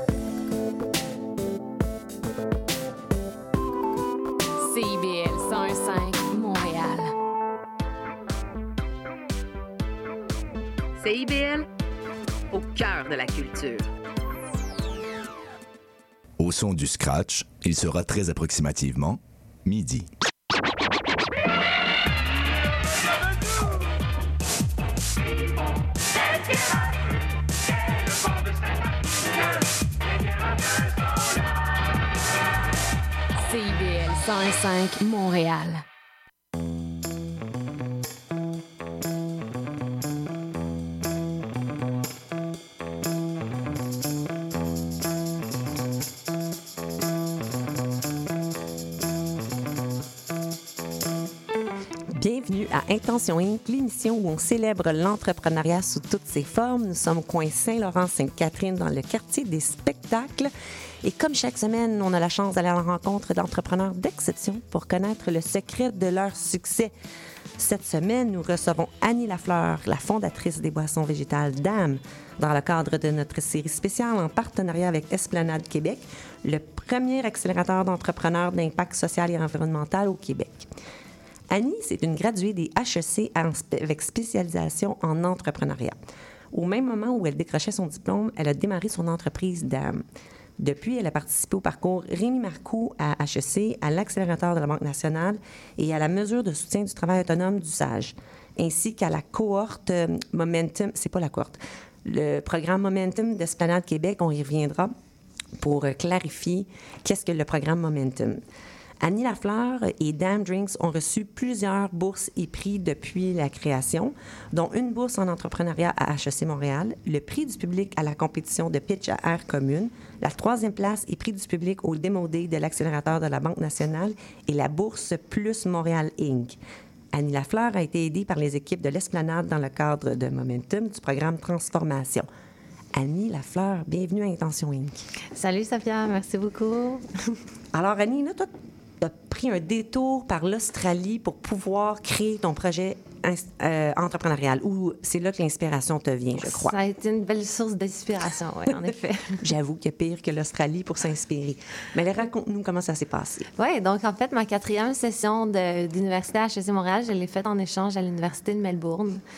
Du scratch, il sera très approximativement midi. CIBL 105 Montréal. Intention Inc., l'émission où on célèbre l'entrepreneuriat sous toutes ses formes. Nous sommes au coin Saint-Laurent-Sainte-Catherine dans le quartier des spectacles. Et comme chaque semaine, on a la chance d'aller à la rencontre d'entrepreneurs d'exception pour connaître le secret de leur succès. Cette semaine, nous recevons Annie Lafleur, la fondatrice des boissons végétales Dame, dans le cadre de notre série spéciale en partenariat avec Esplanade Québec, le premier accélérateur d'entrepreneurs d'impact social et environnemental au Québec. Annie, c'est une graduée des HEC avec spécialisation en entrepreneuriat. Au même moment où elle décrochait son diplôme, elle a démarré son entreprise DAM. Depuis, elle a participé au parcours Rémi Marcoux à HEC, à l'accélérateur de la Banque nationale et à la mesure de soutien du travail autonome du SAGE, ainsi qu'à la cohorte euh, Momentum, c'est pas la cohorte, le programme Momentum d'Esplanade Québec, on y reviendra pour euh, clarifier qu'est-ce que le programme Momentum. Annie Lafleur et Dam Drinks ont reçu plusieurs bourses et prix depuis la création, dont une bourse en entrepreneuriat à HEC Montréal, le prix du public à la compétition de pitch à air commune, la troisième place et prix du public au Demo Day de l'accélérateur de la Banque nationale et la bourse Plus Montréal Inc. Annie Lafleur a été aidée par les équipes de l'Esplanade dans le cadre de Momentum du programme Transformation. Annie Lafleur, bienvenue à Intention Inc. Salut Sophia, merci beaucoup. Alors, Annie, là, toi, tu as pris un détour par l'Australie pour pouvoir créer ton projet euh, entrepreneurial, ou c'est là que l'inspiration te vient, je crois? Ça a été une belle source d'inspiration, oui, en effet. J'avoue qu'il y a pire que l'Australie pour s'inspirer. Mais raconte-nous comment ça s'est passé. Oui, donc en fait, ma quatrième session d'université à HEC Montréal, je l'ai faite en échange à l'Université de Melbourne.